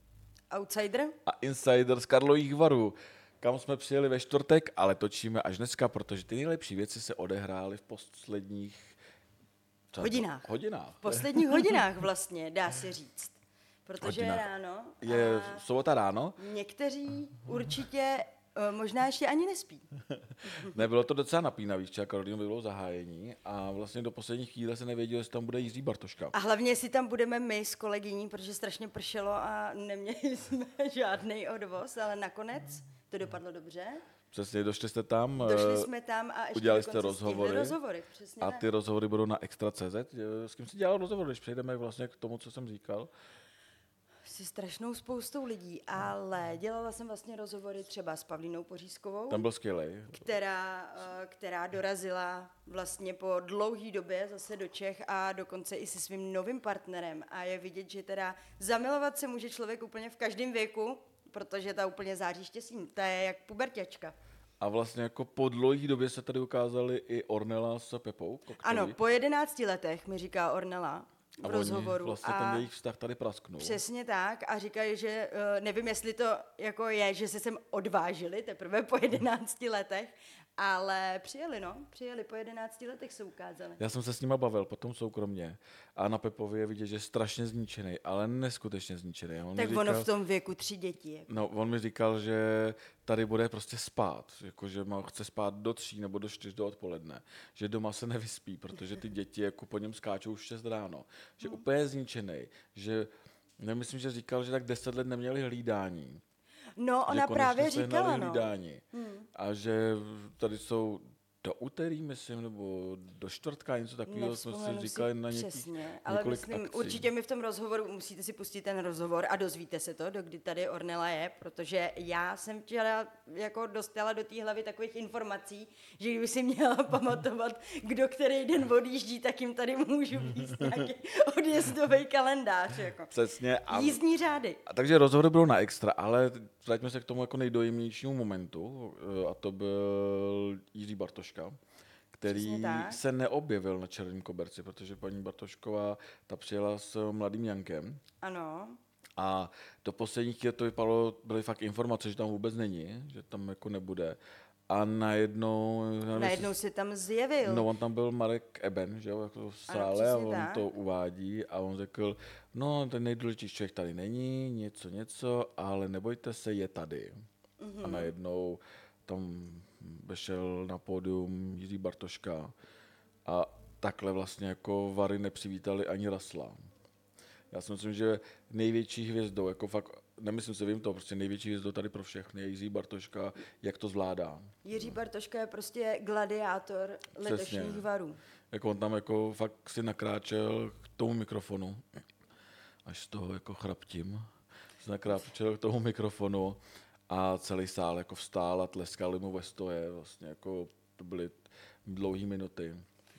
outsider. a Insider z Karlových varů, kam jsme přijeli ve čtvrtek, ale točíme až dneska, protože ty nejlepší věci se odehrály v posledních třeba Hodinách. hodinách. V posledních hodinách vlastně, dá se říct. Protože je Hodinách. ráno a Je sobota ráno, někteří určitě eh, možná ještě ani nespí. nebylo to docela napínavý, včera Karolínu bylo zahájení a vlastně do poslední chvíle se nevědělo, jestli tam bude Jiří Bartoška. A hlavně si tam budeme my s kolegyní, protože strašně pršelo a neměli jsme žádný odvoz, ale nakonec to dopadlo dobře. Přesně, došli jste tam. Došli eh, jsme tam a ještě udělali jste dokonce stihnuli rozhovory. rozhovory přesně A tak. ty rozhovory budou na Extra.cz. Eh, S kým jsi dělal rozhovor, když přejdeme vlastně k tomu, co jsem říkal? Si strašnou spoustou lidí, ale dělala jsem vlastně rozhovory třeba s Pavlínou Pořízkovou. Tam byl skvělý. která, eh, která dorazila vlastně po dlouhý době zase do Čech a dokonce i se svým novým partnerem. A je vidět, že teda zamilovat se může člověk úplně v každém věku, protože ta úplně září štěstím. Ta je jak pubertěčka. A vlastně jako po dlouhé době se tady ukázali i Ornella s Pepou. Koktový. Ano, po 11 letech mi říká Ornela v a oni rozhovoru. vlastně ten jejich vztah tady prasknul. Přesně tak a říkají, že eh, nevím, jestli to jako je, že se sem odvážili teprve po 11 letech, ale přijeli, no, přijeli, po 11 letech se ukázali. Já jsem se s nima bavil potom soukromně a na Pepovi je vidět, že je strašně zničený, ale neskutečně zničený. On mi Tak říkal, ono v tom věku tři děti. Jako. No, on mi říkal, že tady bude prostě spát, jako, že má, chce spát do tří nebo do čtyř do odpoledne, že doma se nevyspí, protože ty děti jako po něm skáčou už 6 ráno, že Hmm. úplně zničený, že nemyslím, že říkal, že tak 10 let neměli hlídání. No, že ona konečně právě sehnali říkala, no. hlídání. A že tady jsou do úterý, myslím, nebo do čtvrtka, něco takového jsme si Nevzpomenu říkali na nějakých, přesně, ale několik myslím, akcí. určitě mi v tom rozhovoru musíte si pustit ten rozhovor a dozvíte se to, dokdy tady Ornela je, protože já jsem včera jako dostala do té hlavy takových informací, že kdyby si měla pamatovat, kdo který den odjíždí, tak jim tady můžu být nějaký odjezdový kalendář. Jako. Přesně. A Jízdní řády. A takže rozhovory bylo na extra, ale vraťme se k tomu jako nejdojemnějšímu momentu eh, a to byl Jiří Bartoška, který Přesně tak. se neobjevil na černém koberci, protože paní Bartošková ta přijela s mladým Jankem Ano. a do posledních chvíle to vypadalo, byly fakt informace, že tam vůbec není, že tam jako nebude. A najednou, nevím, Najednou se tam zjevil. No, on tam byl Marek Eben, že jo, jako v sále a přesně on tak. to uvádí a on řekl, no, ten nejdůležitější člověk tady není, něco, něco, ale nebojte se, je tady. Mm-hmm. A Mhm. najednou tam vešel na pódium Jiří Bartoška a takhle vlastně jako Vary nepřivítali ani Rasla. Já si myslím, že největší hvězdou, jako fakt, nemyslím si, vím to, prostě největší hvězdou tady pro všechny je Jiří Bartoška, jak to zvládá. Jiří Bartoška je prostě gladiátor letošních Přesně. varů. Jako on tam jako fakt si nakráčel k tomu mikrofonu, až z toho jako chraptím, si nakráčel k tomu mikrofonu a celý sál jako vstál a tleskali mu ve stoje, vlastně jako to byly dlouhé minuty